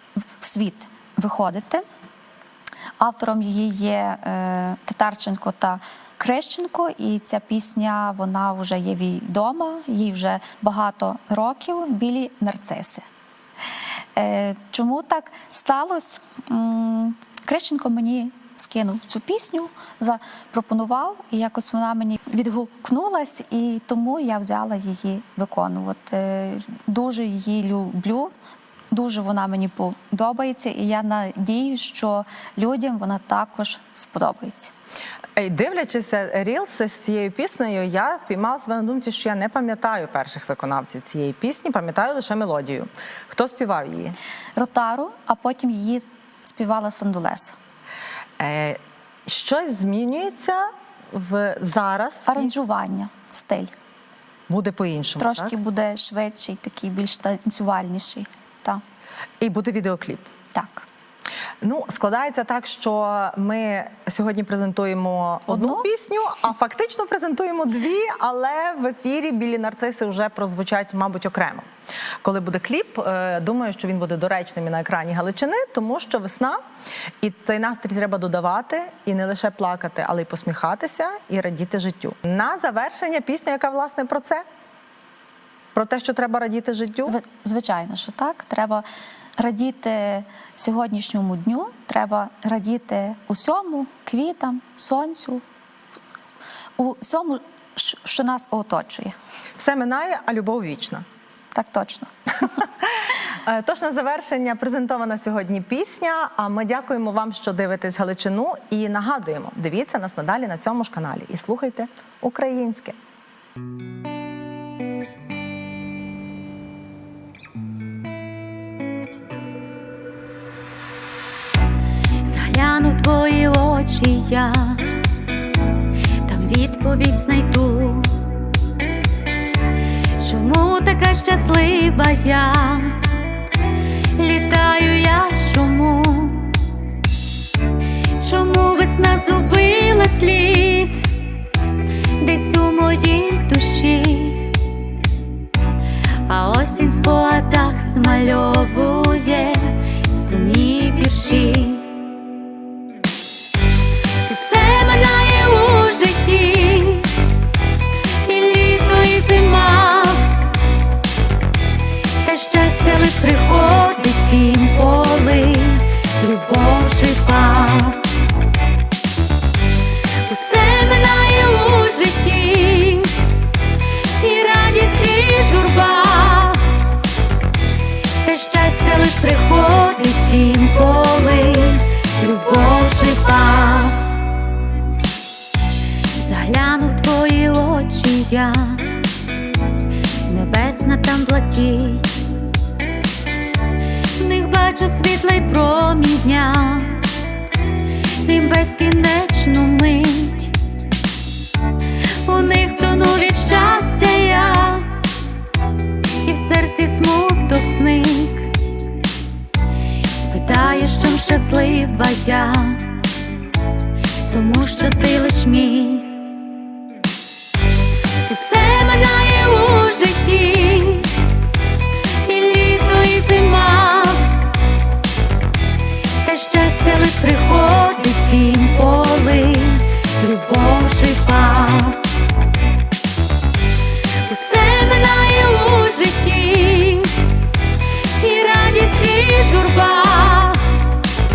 в світ виходити. Автором її є е, Татарченко та Крещенко, і ця пісня вона вже є відома, їй вже багато років білі нарциси. Е, чому так сталося? Крещенко мені скинув цю пісню, запропонував, і якось вона мені відгукнулась, і тому я взяла її виконувати. Дуже її люблю. Дуже вона мені подобається, і я надію, що людям вона також сподобається. Дивлячися рілси з цією піснею, я впіймала себе на думці, що я не пам'ятаю перших виконавців цієї пісні, пам'ятаю лише мелодію. Хто співав її? Ротару, а потім її співала Сандулеса. Е, щось змінюється в зараз. в Аранжування, стиль. Буде по-іншому. Трошки так? буде швидший, такий більш танцювальніший. Так. І буде відеокліп. так. Ну, складається так, що ми сьогодні презентуємо одну, Одну? пісню, а фактично презентуємо дві, але в ефірі білі нарциси вже прозвучать, мабуть, окремо. Коли буде кліп, е, думаю, що він буде доречним і на екрані Галичини, тому що весна, і цей настрій треба додавати і не лише плакати, але й посміхатися і радіти життю. На завершення пісня, яка власне про це. Про те, що треба радіти життю. Зви- Звичайно, що так. Треба радіти сьогоднішньому дню, треба радіти усьому, квітам, сонцю, усьому, що нас оточує. Все минає, а любов вічна. Так точно. Е, Тож на завершення презентована сьогодні пісня. А ми дякуємо вам, що дивитесь Галичину, і нагадуємо, дивіться нас надалі на цьому ж каналі і слухайте українське. Твої очі я, там відповідь знайду. Чому така щаслива я? Літаю я чому? Чому весна зубила слід десь у моїй душі? А осінь в спогадах змальовує сумні вірші. Житті, і літо, і зима, та щастя лиш приходить інколи, любов жива. Усе минає у житті, і радість, і журба, я, небесна там блакить, в них бачу світлий промінь дня, і безкінечну мить, у них тону від щастя я, і в серці смуток зник, спитаєш, чим щаслива я. Тому що ти лиш мій. Минає у житті, і літо, і зима, та щастя лиш приходить інколи, любов жива. Минає у житті, і радість, і журба